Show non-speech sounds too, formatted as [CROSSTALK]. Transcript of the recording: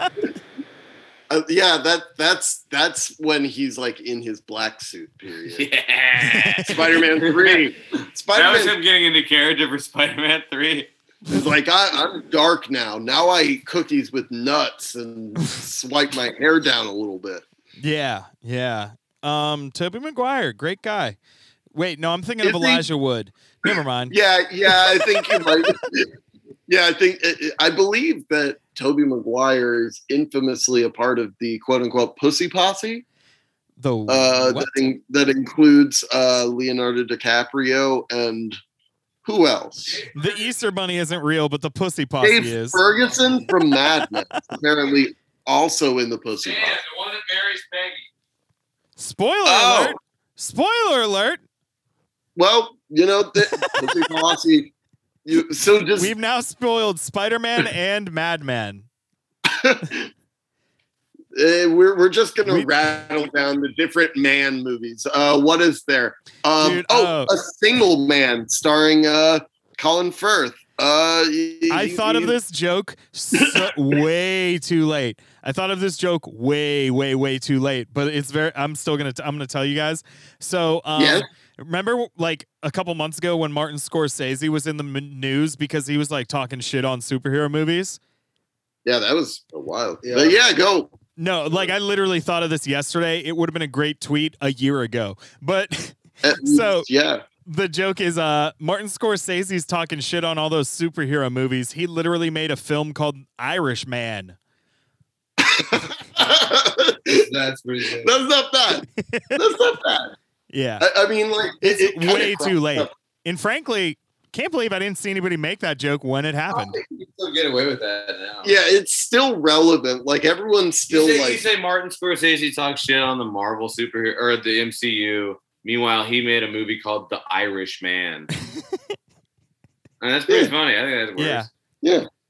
Uh, yeah, that that's that's when he's like in his black suit period. yeah. Spider-Man [LAUGHS] three. That was Spider-Man him getting into character for Spider-Man Three. is like I, I'm dark now. Now I eat cookies with nuts and swipe my hair down a little bit. Yeah, yeah. Um, Toby Maguire, great guy. Wait, no, I'm thinking of Is he- Elijah Wood. Never mind. Yeah, yeah, I think [LAUGHS] you might. Yeah, I think eh, I I believe that Toby Maguire is infamously a part of the quote-unquote pussy posse The uh, what? that in, that includes uh, Leonardo DiCaprio and who else? the Easter Bunny isn't real, but the Pussy Posse Dave is. Ferguson from Mad Men apparently also in the pussy posse. one that marries Peggy. Spoiler Oh. alert! Spoiler alert! Well, you know, the pussy posse. You, so just We've now spoiled Spider-Man and Mad Men. Uh, we're, we're just gonna We- rattle down the different man movies. Uh, what is there? Um, Dude, oh, oh. a single man starring uh, Colin Firth. Uh, I thought of this joke so, way too late. I thought of this joke way, way, way too late. But it's very. I'm still gonna. T- I'm gonna tell you guys. So um, Yeah. remember, like a couple months ago, when Martin Scorsese was in the m- news because he was like talking shit on superhero movies. Yeah, that was a while. Yeah. But yeah, go. No, like I literally thought of this yesterday. It would have been a great tweet a year ago, but. [LAUGHS] At So- least, Uh, yeah, [LAUGHS] the joke is uh Martin Scorsese's talking shit on all those superhero movies. He literally made a film called Irish Man. that's That's pretty good. not bad. That's not bad. Yeah. I, I mean, like it- It's it kinda way crossed too late. up. And frankly, Can't believe I didn't see anybody make that joke when it I happened. think you can still get away with that now. Yeah, it's still relevant. Like everyone's still you say, you like, say Martin Scorsese talks shit on the Marvel superhero or the MCU. Meanwhile, he made a movie called The [LAUGHS] Irishman. and that's pretty Yeah. funny. I think that's worse. Yeah.